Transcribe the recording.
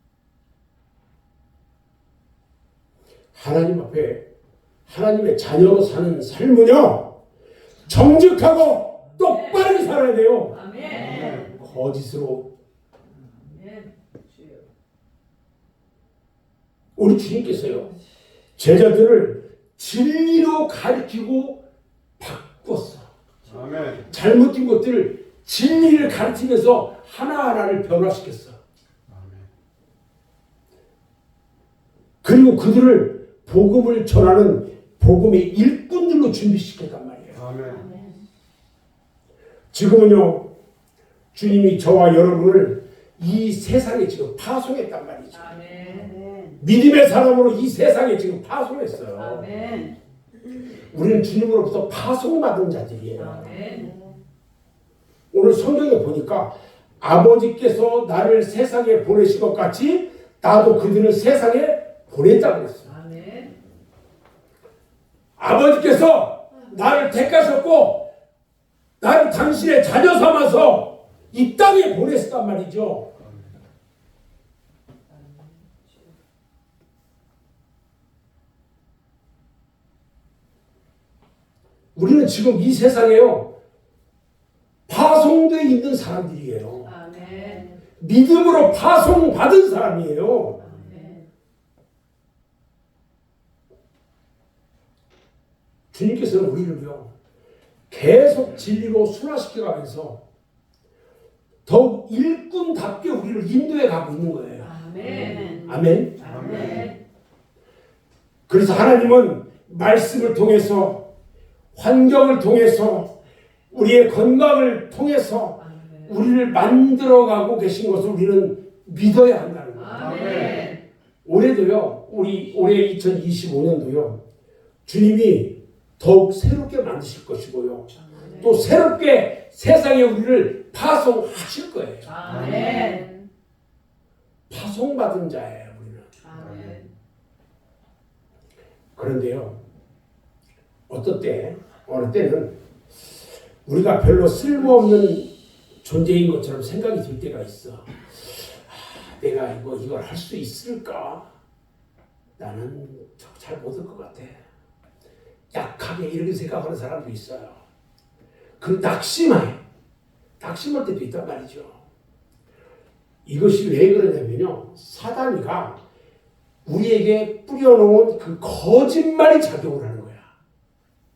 하나님 앞에 하나님의 자녀로 사는 삶은요 정직하고 똑바르게 살아야 돼요. 아멘. 거짓으로 아멘. 주여. 우리 주님께서요 제자들을 진리로 가르치고 바꿨어. 아멘. 잘못된 것들을 진리를 가르치면서 하나하나를 변화시켰어. 아멘. 그리고 그들을 복음을 전하는 복음의 일꾼들로 준비시켰단 말이에요. 아멘. 지금은요, 주님이 저와 여러분을 이 세상에 지금 파송했단 말이죠. 믿음의 사람으로 이 세상에 지금 파송했어요. 아멘. 우리는 주님으로부터 파송받은 자들이에요. 아멘. 오늘 성경에 보니까 아버지께서 나를 세상에 보내신 것 같이 나도 그들을 세상에 보냈다고 그랬어요. 아멘. 아버지께서 나를 택하셨고 나를 당신의 자녀 삼아서 이 땅에 보냈단 말이죠. 우리는 지금 이 세상에요. 파송되어 있는 사람들이에요. 아멘. 믿음으로 파송받은 사람이에요. 아멘. 주님께서는 우리를요 계속 진리로 순화시켜가면서 더욱 일꾼답게 우리를 인도해 가고 있는 거예요. 아멘. 아멘. 아멘. 그래서 하나님은 말씀을 통해서 환경을 통해서 우리의 건강을 통해서 아멘. 우리를 만들어가고 계신 것을 우리는 믿어야 한다는 거예요. 아멘. 올해도요, 우리 올해 2025년도요, 주님이 더욱 새롭게 만드실 것이고요. 또 새롭게 세상에 우리를 파송하실 거예요. 아멘. 파송받은 자예요, 우리는. 아멘. 그런데요, 어떨 때, 어느 때는 우리가 별로 쓸모없는 존재인 것처럼 생각이 들 때가 있어. 아, 내가 이거, 이걸 할 수 있을까? 나는 잘 못할 것 같아. 약하게 이렇게 생각하는 사람도 있어요. 그 낙심해. 낙심할 때도 있단 말이죠. 이것이 왜 그러냐면요. 사단이가 우리에게 뿌려놓은 그 거짓말이 작용을 하는 거야.